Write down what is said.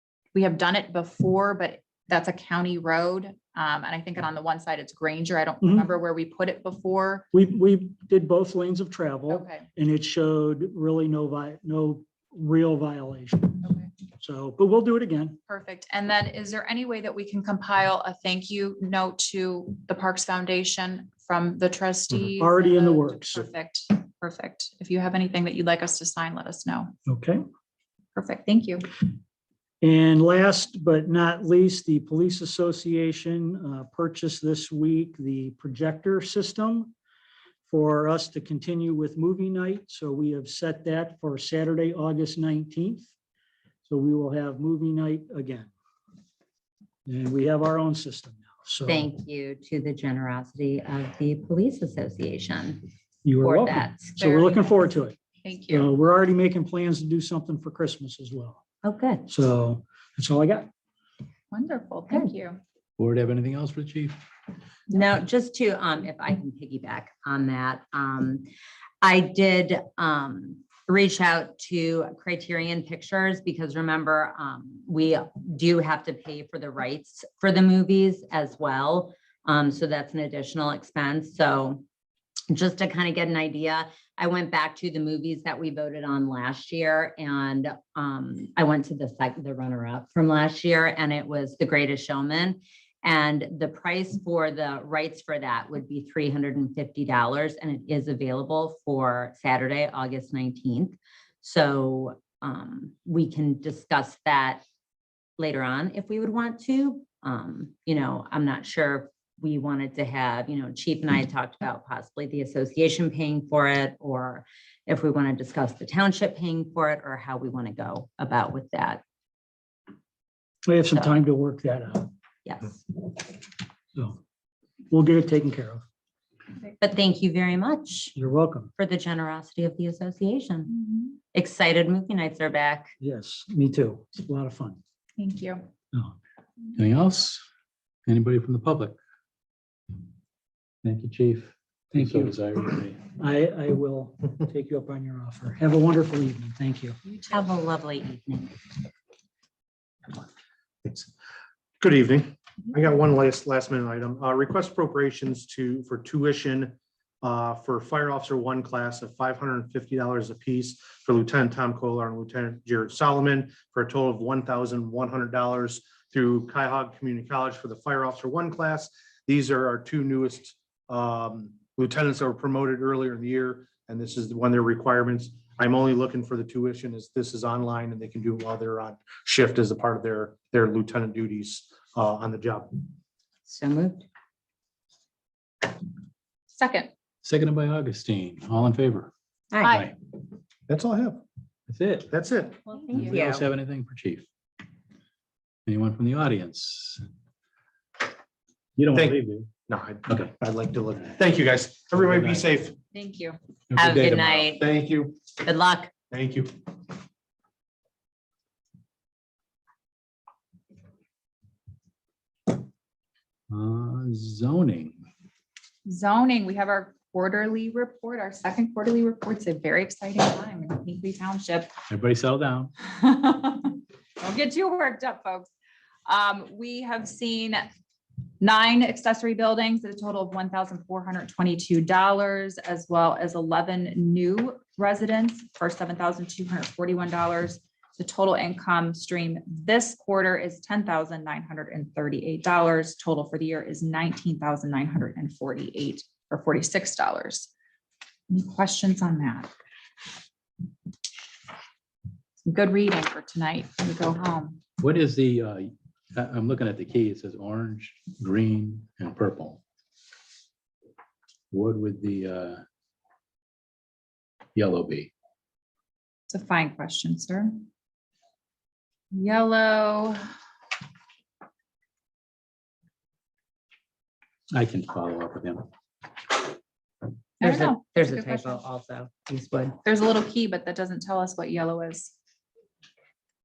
we have done it before, but that's a county road. Um, and I think on the one side it's Granger. I don't Mhm. remember where we put it before. We, we did both lanes of travel Okay, and it showed really no vi, no real violation. okay, So, but we'll do it again. perfect. And then is there any way that we can compile a thank you note to the Parks Foundation from the trustees? Mm-hmm. Already in the and works. Perfect, perfect. If you have anything that you'd like us to sign, let us know. Okay. Perfect, thank you. And last but not least, the Police Association uh, purchased this week the projector system for us to continue with movie night. So we have set that for Saturday, August 19th. So we will have movie night again. And we have our own system now. So Thank you to the generosity of the Police Association you are for welcome. that. So we're looking forward to it. Thank Uh, you. We're already making plans to do something for Christmas as well. Oh, good. So that's all I got. Wonderful, thank you. Board have anything else for the chief? No, just to, um, if I can piggyback on that, um, I did, um, reach out to Criterion Pictures because remember, um, we do have to pay for the rights for the movies as well. Um, so that's an additional expense. So just to kind of get an idea, I went back to the movies that we voted on last year and, um, I went to the sec- the runner-up from last year and it was The Greatest Showman. And the price for the rights for that would be three hundred and fifty dollars, and it is available for Saturday, August nineteenth. So um, we can discuss that later on if we would want to. Um, you know, I'm not sure if we wanted to have, you know, Chief and I had talked about possibly the association paying for it, or if we want to discuss the township paying for it, or how we want to go about with that. We have some So- time to work that out. Yes, So we'll get it taken care of. but thank you very much. You're welcome. for the generosity of the association. Mm-hmm, Excited movie nights are back. Yes, me too. It's a lot of fun. Thank you. No. Anything else? Anybody from the public? Thank you, chief. Thank So you. desire you may. I, I will take you up on your offer. Have a wonderful evening. Thank you. Have a lovely evening. Thanks. Good evening. I got one last, last minute item. Uh, Request appropriations to, for tuition uh, for Fire Officer One class of five hundred and fifty dollars apiece for Lieutenant Tom Kolar and Lieutenant Jared Solomon for a total of one thousand one hundred dollars through Cuyahoga Community College for the Fire Officer One class. These are our two newest um, lieutenants that were promoted earlier in the year, and this is one of their requirements. I'm only looking for the tuition as this is online and they can do it while they're on shift as a part of their, their lieutenant duties uh, on the job. So moved. Second. Seconded by Augustine. All in favor? Aye. That's all I have. That's it. That's it. Well, thank Anybody else have anything for chief? Anyone from the audience? You don't Thank- leave, do you? No, I'd- Okay. I'd like to look. Thank you, guys. Everybody be safe. Thank you. Have a good tomorrow. night. Thank you. Good luck. Thank you. Uh, zoning. Zoning, we have our quarterly report, our second quarterly report. It's a very exciting time in Hinkley Township. Everybody settle down. Don't get too worked up, folks. Um, we have seen nine accessory buildings at a total of one thousand four hundred twenty-two dollars, as well as eleven new residents for seven thousand two hundred forty-one dollars. The total income stream this quarter is ten thousand nine hundred and thirty-eight dollars. Total for the year is nineteen thousand nine hundred and forty-eight or forty-six dollars. Any questions on that? Some good reading for tonight. when We go home. What is the, uh, I, I'm looking at the key, it says orange, green, and purple. What would the, uh, yellow be? It's a fine question, sir. Yellow, I can follow up with him. I don't There's a, know. there's That's a a good typo question. also, Eastwood. there's a little key, but that doesn't tell us what yellow is.